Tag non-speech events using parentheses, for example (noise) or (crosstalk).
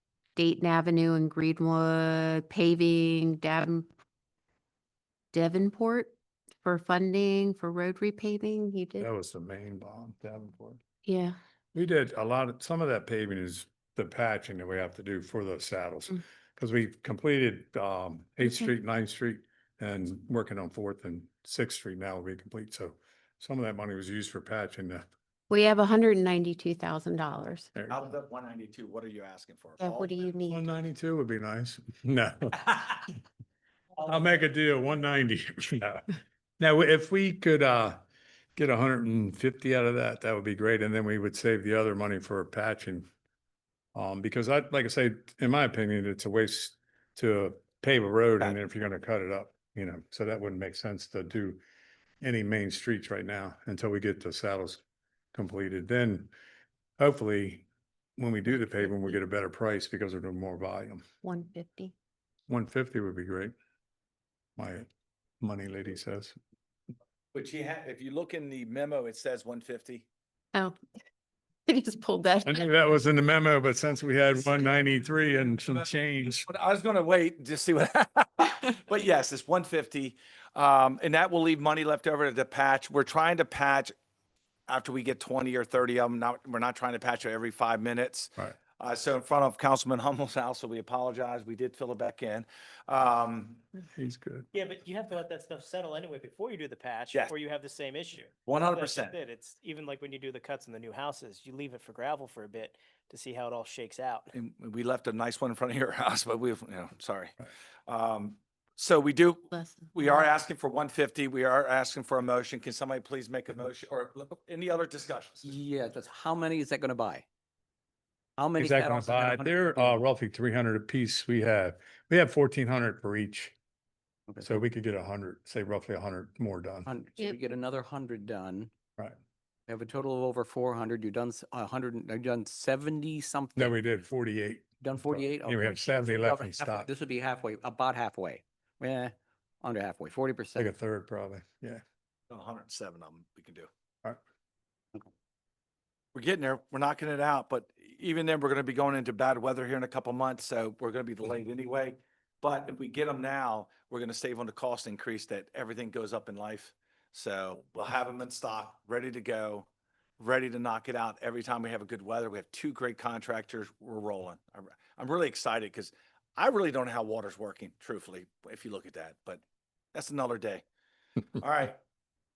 Dayton Avenue and Greenwood paving, Davin, Davenport for funding for road repaving. You did, Oh. That was the main bomb, Davenport. yeah. We did a lot of, some of that paving is the patching that we have to do for those saddles. Mm. Cause we completed, um, Eighth Okay. Street, Ninth Street and working on Fourth and Sixth Street now will be complete. So some of that money was used for patching the. We have hundred and ninety-two thousand dollars. Out of that one ninety-two, what are you asking for? Yeah, what do you One need? ninety-two would be nice. (laughs) No, need? I'll make a deal, one ninety. (laughs) Now, if we could, uh, get hundred and fifty out of that, that would be great. And then we would save the other money for patching. Um, because I, like I say, in my opinion, it's a waste to pave a road and if you're gonna cut it up, you know, so that wouldn't make sense to do any main streets right now until we get the saddles completed. Then hopefully, when we do the paving, we get a better price because we're doing more volume. One fifty. (laughs) One fifty would be great. My money lady says. (laughs) But you have, if you look in the memo, it says one fifty. Oh, I just pulled that. I knew that was in the memo, but since we had one ninety-three and some change, But I was gonna wait and just see what, (laughs) but yes, it's one fifty. Um, and that will leave money left over to patch. We're trying to patch after we get twenty or thirty of them. Not, we're not trying to patch it every five minutes. Right. Uh, so in front of Councilman Hummel's house, so we apologize. We did fill it back in. Um, he's good. Yeah, but you have to let that stuff settle anyway before you do the patch, Yes. before you have the same issue. one hundred That's just percent. it. It's even like when you do the cuts in the new houses, you leave it for gravel for a bit to see how it all shakes out. And we left a nice one in front of your (laughs) house, but we've, you know, sorry. Right. Um, so we do, Less- We are asking for one fifty. We are asking for a motion. Can somebody please make a motion or look- any other discussions? Yeah, that's, how many is that gonna buy? How many? Is that gonna saddles are buy, gonna they're, put uh, in? roughly three hundred apiece we have. We have fourteen hundred for each, Okay, so we could get a hundred, say roughly a hundred more done. 100. So Yep. we get another hundred done. Right. We have a total of over four hundred. You've done a hundred, and- you've done seventy something. Then we did forty-eight. Done forty-eight. Yeah, we have seventy left in stock, This would be halfway, about halfway. Yeah, under halfway, forty like a percent. third probably, yeah. hundred and seven of them we can do. All right. Okay. We're getting there. We're knocking it out, but even then, we're gonna be going into bad weather here in a couple months, so we're gonna be delayed anyway. But if we get them now, we're gonna save on the cost increase that everything goes up in life. So we'll have them in stock, ready to go, ready to knock it out. Every time we have a good weather, we have two great contractors. We're rolling. I'm- I'm really excited because I really don't know how water's working, truthfully, if you look at that, but that's another day. All right.